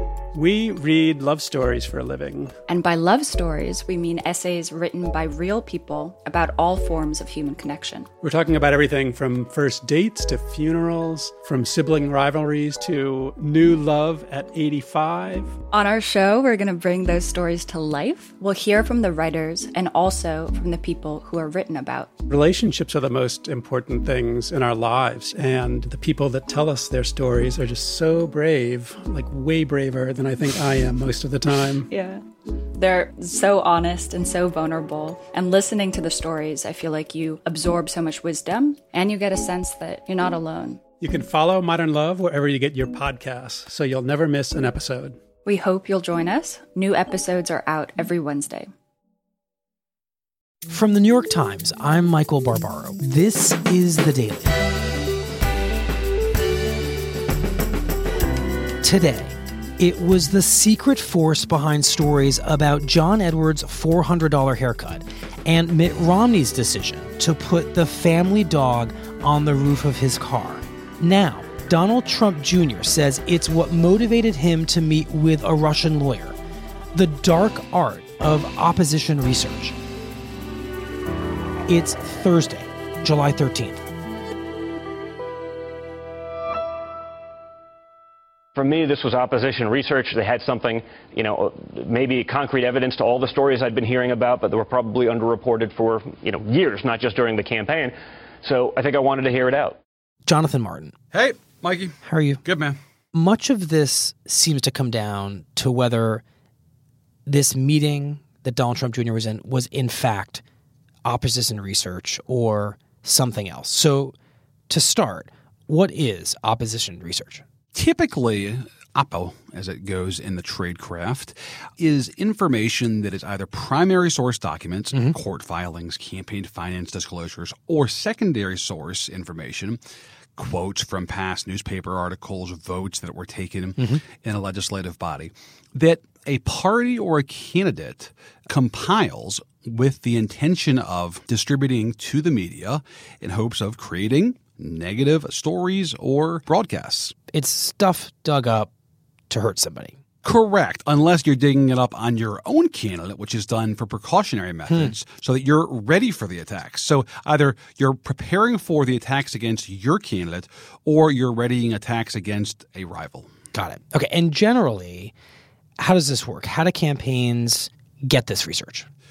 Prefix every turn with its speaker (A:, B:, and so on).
A: We read love stories for a living.
B: And by love stories, we mean essays written by real people about all forms of human connection.
A: We're talking about everything from first dates to funerals, from sibling rivalries to new love at 85.
B: On our show, we're going to bring those stories to life. We'll hear from the writers and also from the people who are written about.
A: Relationships are the most important things in our lives, and the people that tell us their stories are just so brave, like way braver than I think I am most of the time.
B: Yeah. They're so honest and so vulnerable. And listening to the stories, I feel like you absorb so much wisdom and you get a sense that you're not alone.
A: You can follow Modern Love wherever you get your podcasts, so you'll never miss an episode.
B: We hope you'll join us. New episodes are out every Wednesday.
C: From the New York Times, I'm Michael Barbaro. This is The Daily. Today, it was the secret force behind stories about John Edwards' $400 haircut and Mitt Romney's decision to put the family dog on the roof of his car. Now, Donald Trump Jr. says it's what motivated him to meet with a Russian lawyer. The dark art of opposition research. It's Thursday, July 13th.
D: For me, this was opposition research. They had something, you know, maybe concrete evidence to all the stories I'd been hearing about, but they were probably underreported for, you know, years, not just during the campaign. So I think I wanted to hear it out.
C: Jonathan Martin.
E: Hey, Mikey.
C: How are you?
E: Good, man.
C: Much of this seems to come down to whether this meeting that Donald Trump Jr. was in was, in fact, opposition research or something else. So, to start, what is opposition research?
E: Typically, oppo, as it goes in the trade craft, is information that is either primary source documents, mm-hmm. court filings, campaign finance disclosures, or secondary source information, quotes from past newspaper articles, votes that were taken mm-hmm. in a legislative body, that a party or a candidate compiles with the intention of distributing to the media in hopes of creating negative stories or broadcasts.
C: It's stuff dug up to hurt somebody.
E: Correct, unless you're digging it up on your own candidate, which is done for precautionary hmm. methods hmm. so that you're ready for the attacks. So either you're preparing for the attacks against your candidate or you're readying attacks against a rival.
C: Got it. Okay, and generally, how does this work? How do campaigns get this research?